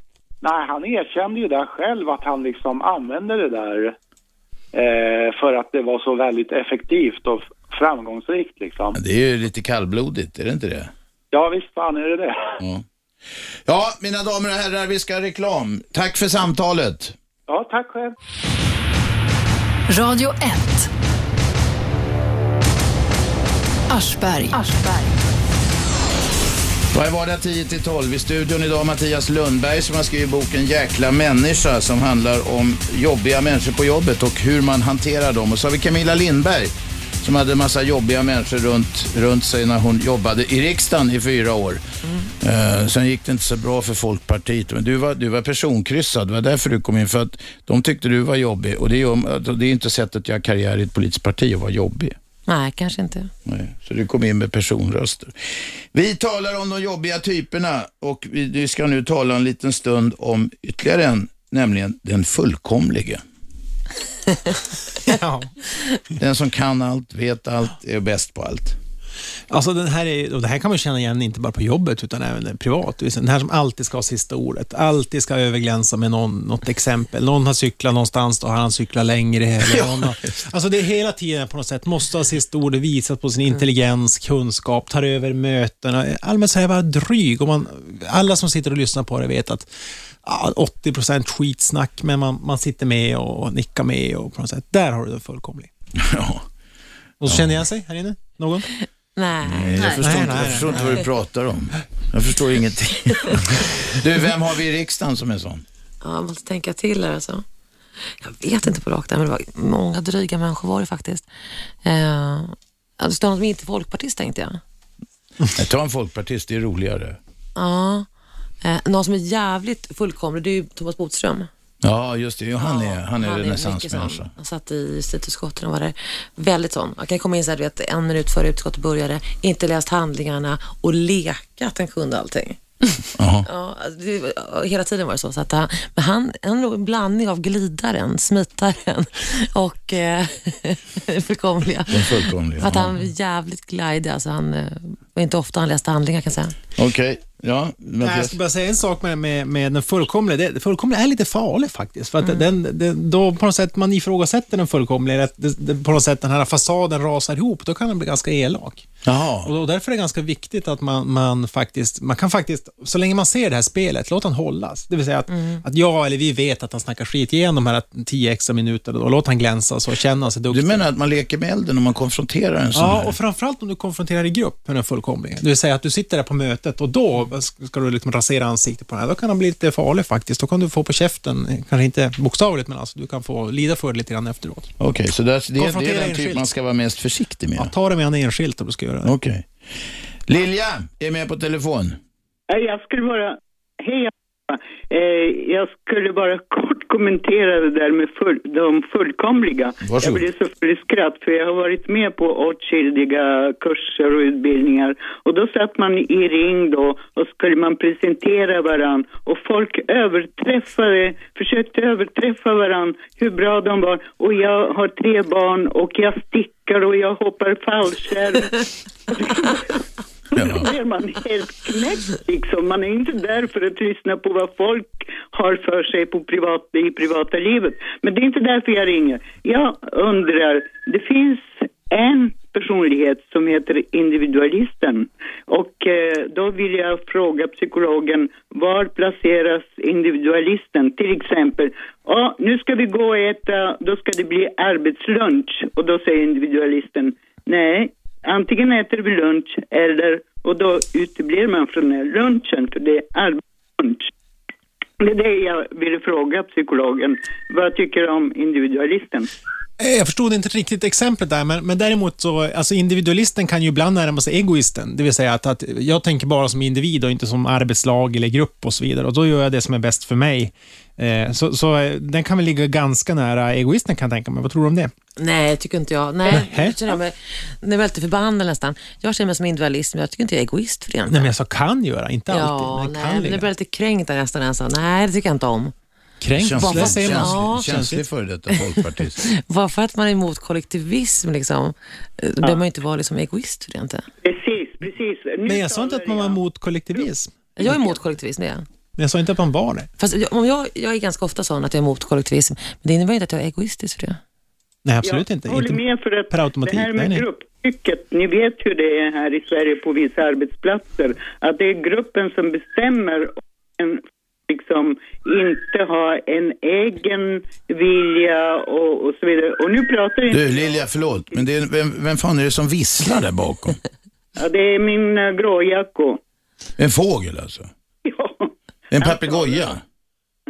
Nej, han erkände ju där själv att han liksom använde det där eh, för att det var så väldigt effektivt och f- framgångsrikt liksom. Det är ju lite kallblodigt, är det inte det? Ja, visst fan är det det. Ja. Ja, mina damer och herrar, vi ska ha reklam. Tack för samtalet. Ja, tack själv. Radio 1. Aschberg. Varje vardag 10 till 12 i studion idag Mattias Lundberg som har skrivit boken Jäkla människa som handlar om jobbiga människor på jobbet och hur man hanterar dem. Och så har vi Camilla Lindberg som hade en massa jobbiga människor runt, runt sig när hon jobbade i riksdagen i fyra år. Eh, sen gick det inte så bra för Folkpartiet. Men du var, du var personkryssad, det var därför du kom in. För att de tyckte du var jobbig och det är, det är inte sättet att göra karriär i ett politiskt parti att vara jobbig. Nej, kanske inte. Nej, så du kom in med personröster. Vi talar om de jobbiga typerna och vi, vi ska nu tala en liten stund om ytterligare en, nämligen den fullkomlige. Den som kan allt, vet allt, är bäst på allt. Alltså den här är, och det här kan man känna igen inte bara på jobbet utan även privat. Det vill säga, Den här som alltid ska ha sista ordet, alltid ska överglänsa med någon, något exempel. Någon har cyklat någonstans, då har han cyklat längre. Eller någon har, alltså det är hela tiden på något sätt, måste ha sista ordet, visat på sin intelligens, kunskap, tar över mötena. Allmänt så är jag bara dryg. Och man, alla som sitter och lyssnar på det vet att ja, 80 skitsnack, men man, man sitter med och nickar med och på något sätt, där har du det fullkomligt. Ja. Och så känner jag sig här inne? Någon? Nej. Nej, jag förstår, inte, jag förstår inte vad du pratar om. Jag förstår ingenting. Du, vem har vi i riksdagen som är sån? Ja, jag måste tänka till här alltså. Jag vet inte på rakt där, men det var många dryga människor var det faktiskt. Eh, alltså, de som inte är folkpartist tänkte jag. Nej, ta en folkpartist, det är roligare. Ja. Eh, någon som är jävligt fullkomlig, det är ju Thomas Bodström. Ja, just det. Jo, han är, han är Han är mycket renässansmänniska. sån. Han satt i justitieutskottet och var där. Väldigt sån. Han kan komma in så här, du vet, en minut före utskottet började, inte läst handlingarna och leka att han kunde allting. Ja, alltså, det, hela tiden var det så. så att han, men han, han är nog en blandning av glidaren, smitaren och eh, fullkomliga. Den fullkomliga. För att ja. han var jävligt glidig. Alltså han, eh, var inte ofta han läste handlingar kan jag säga. Okej, ja. Nej, jag Mattias. ska bara säga en sak med, med, med den fullkomliga. Det, det fullkomliga är lite farlig faktiskt. För att Mm. den, den, då på något sätt man ifrågasätter den fullkomliga, att det, det, på något sätt den här fasaden rasar ihop, då kan den bli ganska elak. Jaha. Och därför är det ganska viktigt att man, man faktiskt, man kan faktiskt, så länge man ser det här spelet, låt han hållas. Det vill säga att, Mm. att jag eller vi vet att han snackar skit, ge honom de här 10 extra minuterna och låt han glänsa så och känna sig duktig. Du menar att man leker med elden om man konfronterar en sån Ja, här? och framförallt om du konfronterar i grupp med den fullkomliga. Det vill säga att du sitter där på mötet och då ska du liksom rasera ansiktet på den här. Då kan han bli lite farlig faktiskt. Då kan du få på käften, kanske inte bokstavligt, men alltså du kan få lida för det lite grann efteråt. Okej, så det, det, det Konfrontera är den typ enskilt. man ska vara mest försiktig med? Ja, ta det med han enskilt om du ska göra det. Okej. Lilja är med på telefon. Nej, jag skulle bara... Hej, eh, jag skulle bara kort kommentera det där med full, de fullkomliga. Varsågod. Jag blev så full i skratt för jag har varit med på åtskilliga kurser och utbildningar. Och då satt man i ring då och skulle man presentera varann. Och folk överträffade, försökte överträffa varann hur bra de var. Och jag har tre barn och jag stickar och jag hoppar fallskärm. Då blir man helt knäckt liksom. Man är inte där för att lyssna på vad folk har för sig på privat, i privata livet. Men det är inte därför jag ringer. Jag undrar, det finns en personlighet som heter individualisten. Och eh, då vill jag fråga psykologen, var placeras individualisten? Till exempel, ja, nu ska vi gå och äta, då ska det bli arbetslunch. Och då säger individualisten, nej, antingen äter vi lunch eller, och då uteblir man från den här lunchen för det är arbetslunch. Det är det jag ville fråga psykologen. Vad tycker du om individualisten? Eh, Jag förstod inte riktigt exemplet där, men, men däremot så, alltså individualisten kan ju ibland närma sig egoisten. Det vill säga att, att jag tänker bara som individ och inte som arbetslag eller grupp och så vidare. Och då gör jag det som är bäst för mig. Eh, så så eh, den kan väl ligga ganska nära egoisten kan jag tänka mig. Vad tror du om det? Nej, tycker inte jag. Nej, nu känner jag mig, nu är jag lite förbannad nästan. Jag känner mig som individualist, men jag tycker inte jag är egoist för det. Nej, men jag sa kan göra, inte ja, alltid. Men nej, kan men nu ligga. blir jag lite kränkt där nästan. när Jag sa, nej, det tycker jag inte om. Kränkt? Bara för- Känslig, säger man. Ja. Känslig, känslig före detta folkpartist. Bara för att man är emot kollektivism, liksom, då behöver man ju inte vara liksom, egoist för det. Inte. Precis, precis. Men jag sa inte att man var emot kollektivism. Jag är emot kollektivism, det är jag. Men jag sa inte att man var det. Fast jag, om jag, jag är ganska ofta sån att jag är emot kollektivism, men det innebär inte att jag är egoistisk för det. Nej, absolut inte. Jag håller inte. med för att per automatik. det här med Nej, nej. grupptrycket, ni vet hur det är här i Sverige på vissa arbetsplatser, att det är gruppen som bestämmer och en liksom inte ha en egen vilja och, och så vidare. Och nu pratar jag Du, Lilja, förlåt, men det är, vem, vem fan är det som visslar där bakom? Ja, det är min äh, gråjacko. En fågel alltså? En papegoja?